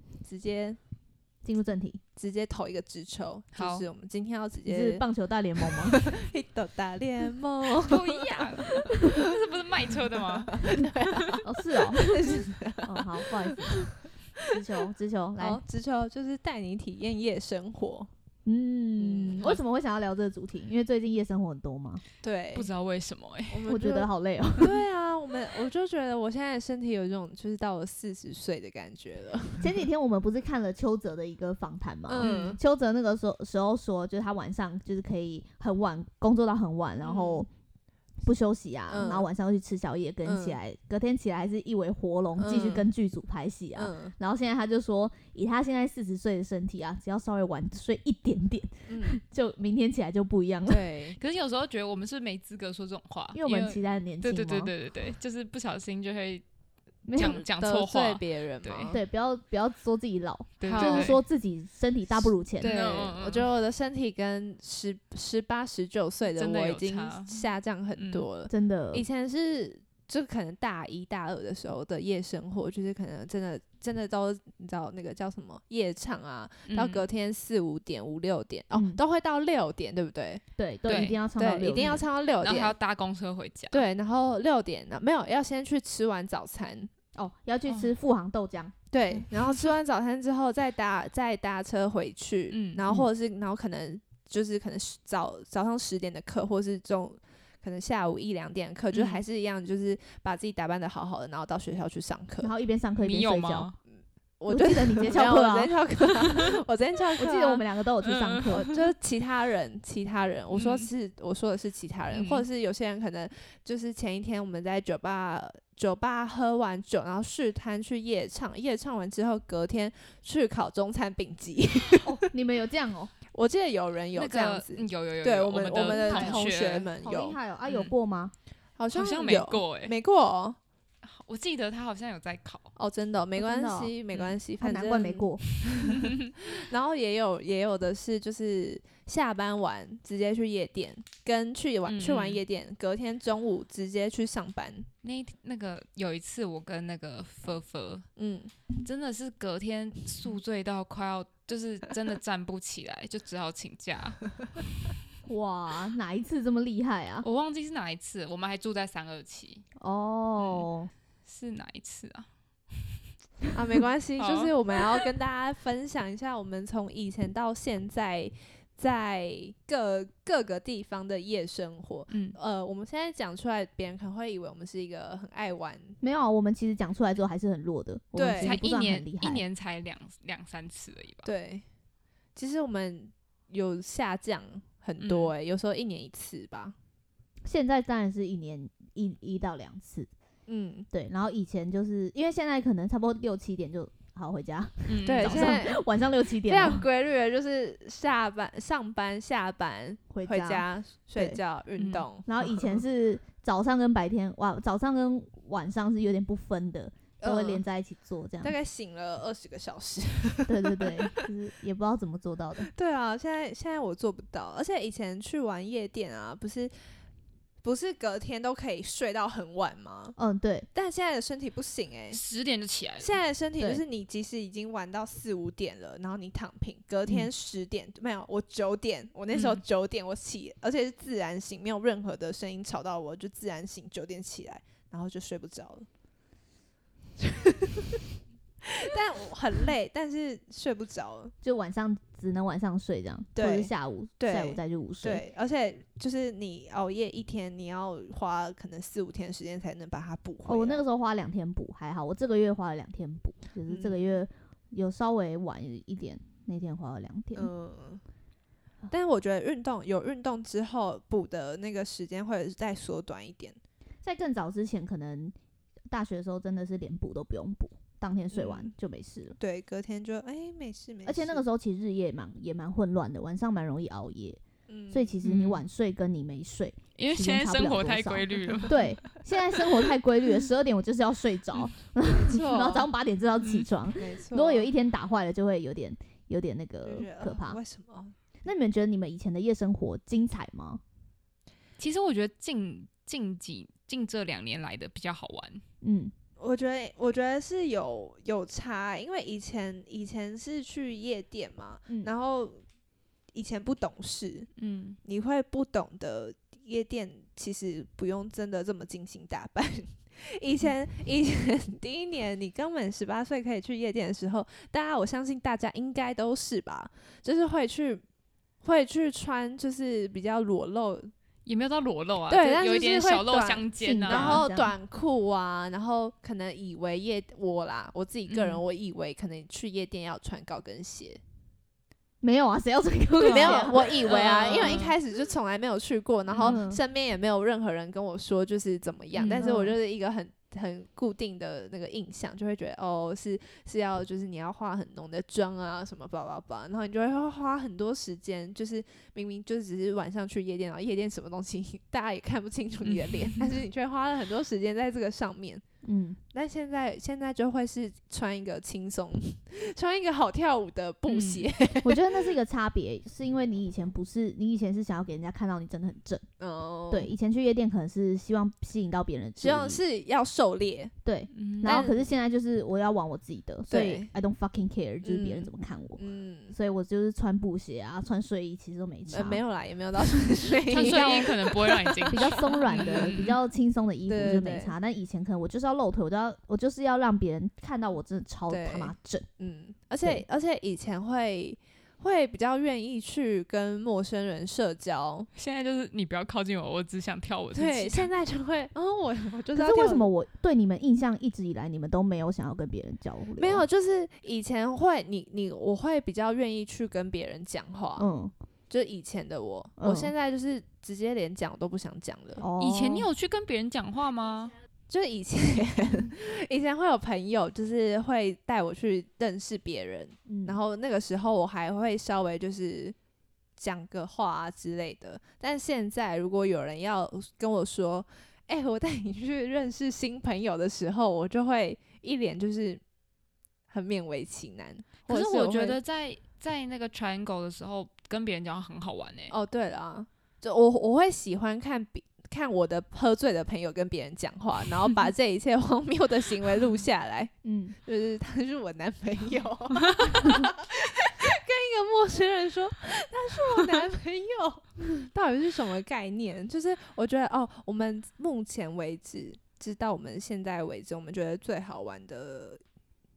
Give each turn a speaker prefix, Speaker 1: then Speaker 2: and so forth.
Speaker 1: 直接
Speaker 2: 进入正题，
Speaker 1: 直接投一个直球，就
Speaker 3: 好，
Speaker 1: 是我们今天要直
Speaker 2: 你是
Speaker 1: 接
Speaker 2: 棒球大联盟 吗？
Speaker 1: 黑豆大联盟
Speaker 3: 不一样，这是不是卖车的吗？
Speaker 2: 哦，是哦，哦，好，不好意思，直球，直球，来
Speaker 1: 好，，直球就是带你体验夜生活，
Speaker 2: 嗯
Speaker 1: 嗯，
Speaker 2: 为什么会想要聊这个主题？因为最近夜生活很多嘛，
Speaker 1: 对，
Speaker 3: 不知道为什么哎、
Speaker 1: 我们
Speaker 2: 我觉
Speaker 1: 就
Speaker 2: 得好 累哦，
Speaker 1: 对啊，我们我就觉得我现在的身体有一种就是到了四十岁的感觉了，
Speaker 2: 前几天我们不是看了邱泽的一个访谈嘛？
Speaker 3: 嗯
Speaker 1: 嗯，
Speaker 2: 邱泽那个时候时候说，就是他晚上就是可以很晚工作到很晚，然后不休息啊，
Speaker 1: 嗯
Speaker 2: 然后晚上又去吃宵夜，跟起来、隔天起来还是一尾活龙，继续
Speaker 1: 嗯
Speaker 2: 跟剧组拍戏啊。
Speaker 1: 嗯
Speaker 2: 然后现在他就说，以他现在四十岁的身体啊，只要稍微晚睡一点点，
Speaker 1: 嗯，
Speaker 2: 就明天起来就不一样 了。
Speaker 1: 对，
Speaker 3: 可是有时候觉得我们是没资格说这种话，
Speaker 2: 因为我们其他人年轻
Speaker 3: 对
Speaker 2: 嘛，
Speaker 3: 对对对对对，就是不小心就会
Speaker 2: 没有
Speaker 3: 讲讲
Speaker 1: 得
Speaker 3: 错
Speaker 1: 罪
Speaker 3: 话，
Speaker 1: 别人
Speaker 3: 对
Speaker 1: 嘛，
Speaker 2: 对，不要不要说自己老，
Speaker 3: 对对
Speaker 1: 好
Speaker 2: 就是
Speaker 3: 对，
Speaker 2: 说自己身体大不如前。
Speaker 1: 对，
Speaker 3: 嗯嗯嗯
Speaker 1: 我觉得我的身体跟十十八、十九岁的
Speaker 3: 真的
Speaker 1: 我已
Speaker 3: 有
Speaker 1: 经
Speaker 3: 差
Speaker 1: 下降很多了。
Speaker 2: 真的
Speaker 1: 以，前是就可能大一大二的时候的夜生活，就是可能真的真的都你知道那个叫什么夜场啊，到
Speaker 3: 嗯
Speaker 1: 隔天四五点、五六点哦，
Speaker 2: 嗯
Speaker 1: 都会到六点，对不对？
Speaker 2: 对，都
Speaker 3: 对
Speaker 2: 一定要唱到
Speaker 1: 对，
Speaker 2: 六
Speaker 1: 一定要
Speaker 2: 点
Speaker 1: 唱到六
Speaker 3: 然后还要
Speaker 1: 点。
Speaker 3: 搭公车回家，
Speaker 1: 对，然后六点呢，没有要先去吃完早餐，
Speaker 2: 哦，要去吃富航豆浆。
Speaker 1: 对，嗯然后吃完早餐之后再搭再搭车回去，
Speaker 3: 嗯
Speaker 1: 然后或者是然后可能就是可能是早早上十点的课，或是中可能下午一两点的课，就是
Speaker 3: 嗯
Speaker 1: 还是一样，就是把自己打扮的好好的，然后到学校去上课
Speaker 2: 然。后一边上课一
Speaker 3: 你
Speaker 2: 边
Speaker 3: 有
Speaker 2: 睡觉
Speaker 3: 吗。？
Speaker 1: 我
Speaker 2: 我
Speaker 1: 对
Speaker 2: 记得 你直接
Speaker 1: 没
Speaker 2: 翘
Speaker 1: 有
Speaker 2: 课
Speaker 1: 我
Speaker 2: 啊
Speaker 1: 直接翘课啊， 我直接翘课啊。
Speaker 2: 我记得我们两个都有去上课，
Speaker 1: 就是其他人，其他人，我说
Speaker 3: 嗯
Speaker 1: 是、我说的是其他人，
Speaker 3: 嗯
Speaker 1: 或者是有些人可能就是前一天我们在酒吧酒吧喝完酒，然后试摊去夜唱，夜唱完之后隔天去考中餐丙级。
Speaker 2: 哦，你们有这样哦，
Speaker 1: 我记得有人有
Speaker 3: 那
Speaker 1: 这样
Speaker 3: 个
Speaker 1: 子，
Speaker 3: 嗯有有有有，
Speaker 1: 对
Speaker 3: 我
Speaker 1: 们
Speaker 3: 我
Speaker 1: 我们的
Speaker 3: 同
Speaker 1: 同学们
Speaker 2: 好
Speaker 1: 有
Speaker 2: 厉，害哦！啊，
Speaker 3: 嗯
Speaker 2: 有过吗？
Speaker 1: 好
Speaker 3: 好
Speaker 1: 像
Speaker 3: 像没
Speaker 1: 有
Speaker 3: 过哎，
Speaker 1: 没过哦，
Speaker 3: 我记得他好像有在考，
Speaker 1: 哦真的没
Speaker 2: 哦
Speaker 1: 关
Speaker 2: 真的哦
Speaker 1: 系，没
Speaker 3: 嗯
Speaker 1: 关系，
Speaker 2: 啊
Speaker 1: 反正
Speaker 2: 难怪没。过。
Speaker 1: 然后也有也有的是就是下班晚直接去夜店，跟去玩、去
Speaker 3: 嗯
Speaker 1: 完
Speaker 3: 嗯
Speaker 1: 夜店，隔天中午直接去上班。
Speaker 3: 那一天那个有一次我跟那个菲菲。
Speaker 1: 嗯，
Speaker 3: 真的是隔天宿醉到快要，就是真的站不起来，就只好请假。
Speaker 2: 哇，哪一次这么厉害啊？
Speaker 3: 我忘记是哪一次，我们还住在三二七，
Speaker 2: 哦，
Speaker 3: 是哪一次啊？
Speaker 1: 啊， 没关系，就
Speaker 3: 好
Speaker 1: 是我们要跟大家分享一下我们从以前到现在在各各个地方的夜生活。
Speaker 3: 嗯，
Speaker 2: 哦
Speaker 1: 呃，我们现在讲出来，别人可能会以为我们是一个很爱玩，
Speaker 2: 没有啊，我们其实讲出来之后还是很弱的，我们
Speaker 1: 对
Speaker 2: 其
Speaker 3: 才
Speaker 2: 实不
Speaker 3: 一
Speaker 2: 算
Speaker 3: 年
Speaker 2: 很厉害。
Speaker 3: 一年才两两三次而已吧。
Speaker 1: 对，其实我们有下降很多、
Speaker 3: 嗯
Speaker 1: 欸，有时候一年一次吧。
Speaker 2: 现在当然是一年一一到两次，
Speaker 1: 嗯，
Speaker 2: 对。然后以前就是因为现在可能差不多六七点就好回家，
Speaker 3: 嗯，
Speaker 1: 对，
Speaker 2: 早
Speaker 1: 现
Speaker 2: 上
Speaker 1: 在
Speaker 2: 晚上六七
Speaker 1: 非
Speaker 2: 点
Speaker 1: 常
Speaker 2: 了
Speaker 1: 规律的就是下班、上班、下班、
Speaker 2: 回
Speaker 1: 回
Speaker 2: 家。
Speaker 1: 家睡
Speaker 2: 对
Speaker 1: 觉、运
Speaker 3: 嗯
Speaker 1: 动。
Speaker 2: 然后以 前是早上跟白天，哇，早上跟晚上是有点不分的，都会
Speaker 1: 嗯
Speaker 2: 连在一起做这样
Speaker 1: 大。概醒了二十个小时。
Speaker 2: 对对对，就是也不知道怎么做到的。
Speaker 1: 对啊，现在现在我做不到，而且以前去玩夜店啊，不是不是隔天都可以睡到很晚吗？
Speaker 2: 嗯，对，
Speaker 1: 但现在的身体不行哎、
Speaker 3: 十点就起来了。
Speaker 1: 现在的身体就
Speaker 2: 对
Speaker 1: 是你即使已经玩到四五点了，然后你躺平，隔天
Speaker 2: 嗯
Speaker 1: 十点、没有，我九点，我那时候
Speaker 3: 嗯
Speaker 1: 九点我起，而且是自然醒，没有任何的声音吵到我，就自然醒，九点起来，然后就睡不着了。 但我很累，但是睡不着了。
Speaker 2: 就晚上只能晚上睡这样，或
Speaker 1: 对
Speaker 2: 者是下午
Speaker 1: 对
Speaker 2: 下午再去午睡。
Speaker 1: 对，而且就是你熬夜一天，你要花可能四五天的时间才能把它补回来。
Speaker 2: 哦，我那个时候花两天补还好，我这个月花了两天补，就是这个
Speaker 1: 嗯
Speaker 2: 月有稍微晚一点，那天花了两天。啊
Speaker 1: 嗯，但是我觉得运动有运动之后补的那个时间会再缩短一点。
Speaker 2: 在更早之前，可能大学的时候真的是连补都不用补，当天睡完
Speaker 1: 嗯
Speaker 2: 就没事了。
Speaker 1: 对，隔天就哎、没事没事。
Speaker 2: 而且那个时候其实日夜蛮也蛮混乱的，晚上蛮容易熬夜，
Speaker 1: 嗯
Speaker 2: 所以其实你
Speaker 3: 嗯
Speaker 2: 晚睡跟你没 睡，
Speaker 3: 因为
Speaker 2: 时
Speaker 3: 现
Speaker 2: 间
Speaker 3: 在
Speaker 2: 差不
Speaker 3: 生
Speaker 2: 了
Speaker 3: 活
Speaker 2: 多
Speaker 3: 太
Speaker 2: 少
Speaker 3: 规律 了。
Speaker 2: 对，现在生活太规律了，十二点我就是要睡着，
Speaker 1: 没嗯错，
Speaker 2: 然后早上八点就要起床。
Speaker 1: 没错。
Speaker 2: 如果有一天打坏了，就会有点有点那个
Speaker 1: 就觉得
Speaker 2: 可
Speaker 1: 呃
Speaker 2: 怕。
Speaker 1: 为什么？
Speaker 2: 那你们觉得你们以前的夜生活精彩吗？
Speaker 3: 其实我觉得近近几近这两年来的比较好玩，
Speaker 2: 嗯，
Speaker 1: 我觉得，我觉得是有有差，因为以前以前是去夜店嘛，
Speaker 2: 嗯
Speaker 1: 然后以前不懂事，
Speaker 3: 嗯，
Speaker 1: 你会不懂得夜店其实不用真的这么精心打扮。以前以前第一年你根本十八岁可以去夜店的时候，大家我相信大家应该都是吧，就是会去会去穿就是比较裸露
Speaker 3: 也没有到裸露啊，
Speaker 1: 对
Speaker 3: 就
Speaker 1: 但是
Speaker 3: 有一点
Speaker 1: 就是会
Speaker 3: 小露
Speaker 1: 短
Speaker 3: 相间
Speaker 2: 性
Speaker 3: 啊，
Speaker 2: 感
Speaker 1: 然后
Speaker 2: 这样
Speaker 1: 短裤啊，然后可能以为夜我啦，我自己个人、
Speaker 3: 嗯
Speaker 1: 我以为可能去夜店要穿高跟鞋，
Speaker 2: 没有啊，谁要穿高跟
Speaker 1: 没
Speaker 2: 鞋
Speaker 1: 有
Speaker 2: 啊？，
Speaker 1: 我以为啊，
Speaker 3: 嗯
Speaker 1: 因为一开始就从来没有去过，然后
Speaker 2: 嗯
Speaker 1: 身边也没有任何人跟我说就是怎么样，
Speaker 3: 嗯
Speaker 1: 但是我就是一个很。很固定的那个印象，就会觉得哦，是是要就是你要化很浓的妆啊，什么吧吧吧，然后你就会花很多时间，就是明明就只是晚上去夜店，然后夜店什么东西大家也看不清楚你的 脸，但是你却花了很多时间在这个上面。
Speaker 2: 嗯，
Speaker 1: 但现在现在就会是穿一个轻松， 穿一个好跳舞的布
Speaker 3: 嗯
Speaker 1: 鞋，
Speaker 2: 我觉得那是一个差别，是因为你以前不是，你以前是想要给人家看到你真的很正，
Speaker 3: 嗯
Speaker 1: 哦，
Speaker 2: 对，，以前去夜店可能是希望吸引到别人的注意，
Speaker 1: 希望是要狩猎，
Speaker 2: 对，
Speaker 3: 嗯，
Speaker 2: 然后
Speaker 1: 但
Speaker 2: 可是现在就是我要玩我自己的，所以
Speaker 1: 对
Speaker 2: I don't fucking care，就是别
Speaker 1: 嗯
Speaker 2: 人怎么看我，
Speaker 1: 嗯，
Speaker 2: 所以我就是穿布鞋啊，穿睡衣其实都没差，
Speaker 1: 呃，没有啦，也没有到 睡
Speaker 3: 穿
Speaker 1: 衣，
Speaker 3: 睡衣可能不会让你进去，
Speaker 2: 比较松软 的、
Speaker 3: 嗯
Speaker 2: 比较轻松的衣服
Speaker 1: 对对
Speaker 2: 就没
Speaker 1: 对
Speaker 2: 差。但以前可能我就是要露腿，我都要我就是要让别人看到我真的超
Speaker 1: 对
Speaker 2: 他妈正。
Speaker 1: 嗯，而且而且以前会会比较愿意去跟陌生人社交，
Speaker 3: 现在就是你不要靠近我，我只想跳我自
Speaker 1: 对，
Speaker 3: 己。
Speaker 1: 现在就会，嗯，我我就是
Speaker 2: 可
Speaker 1: 要
Speaker 2: 是为
Speaker 1: 跳
Speaker 2: 什么我对你们印象一直以来你们都没有想要跟别人交流？
Speaker 1: 没有，，就是以前会你你我会比较愿意去跟别人讲话，
Speaker 2: 嗯，
Speaker 1: 就以前的我，
Speaker 2: 嗯
Speaker 1: 我现在就是直接连讲我都不想讲了。
Speaker 2: 哦，
Speaker 3: 以前你有去跟别人讲话吗？
Speaker 1: 就是以前 以前会有朋友，就是会带我去认识别人，
Speaker 2: 嗯，
Speaker 1: 然后那个时候我还会稍微就是讲个话啊之类的。但现在如果有人要跟我说：“哎、我带你去认识新朋友”的时候，我就会一脸就是很勉为其难。
Speaker 3: 可
Speaker 1: 或
Speaker 3: 是
Speaker 1: 者
Speaker 3: 我
Speaker 1: 会
Speaker 3: 觉得在在那个 triangle 的时候跟别人讲话很好玩呢、欸
Speaker 1: 哦，对了，就我我会喜欢看比看我的喝醉的朋友跟别人讲话，然后把这一切荒谬的行为录下来，
Speaker 2: 嗯，
Speaker 1: 就是他是我男 朋友，跟一个陌生人说他是我男朋友， 到底是什么概念？就是我觉得哦，我们目前为止，直到我们现在为止，我们觉得最好玩的，